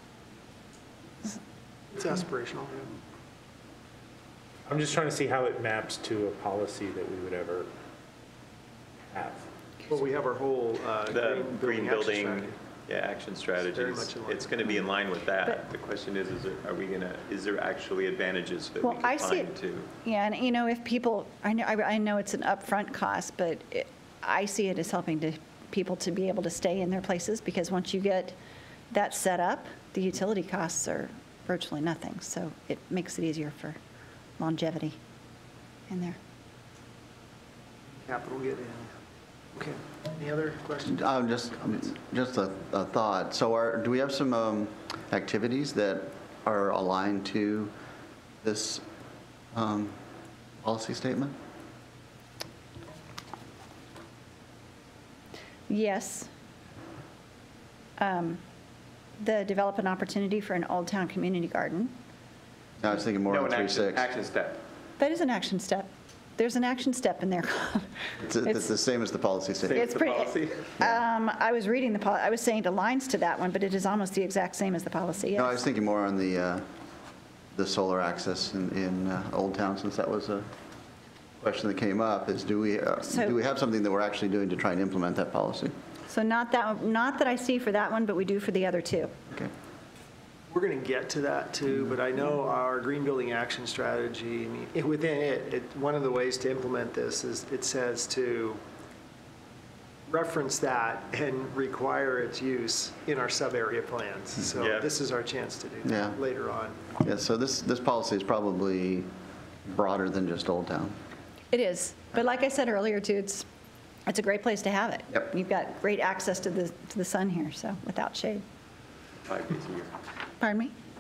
It's aspirational. I'm just trying to see how it maps to a policy that we would ever have. Well, we have our whole uh, The green action building, strategy. yeah, action very strategies, much in line. it's going to be in line with that. But- The question is, is it- are we going to, is there actually advantages that we Well, I can see find it, to? yeah, and you know, if people, I know, I I know it's an upfront cost, but it- I see it as helping to, people to be able to stay in their places, because once you get that set up, the utility costs are virtually nothing, so it makes it easier for longevity in there. Capital get in. Okay, any other questions? Um, Just, just a a thought. So are, do we have some um, activities that are aligned to this um, policy statement? Yes. Um, The develop an opportunity for an Old Town Community Garden. No, I was thinking more No, an on action, 3.6. action step. That is an action step. There's an action step in there. It's it's the same as the policy statement. It's the pretty, policy. um, I was reading the, pol- I was saying the lines to that one, but it is almost the exact same as the policy, No, I was yes. thinking more on the, uh, the solar access in, in uh, Old Town, since that was a question that came up, is do we, uh, So- do we have something that we're actually doing to try and implement that policy? So not that, one- not that I see for that one, but we do for the other two. Okay. We're going to get to that too, but I know our green building action strategy, I mean, it- within it, it, one of the ways to implement this is, it says to reference that and require its use in our sub-area plans. So Hmm, Yeah. this is our chance to do Yeah. that later on. Yeah, so this, this policy is probably broader than just Old Town. It is, but like I said earlier, too, it's, it's a great place to have it. Yep. You've got great access to the, to the sun here, so, without shade. Five days a year. Pardon me?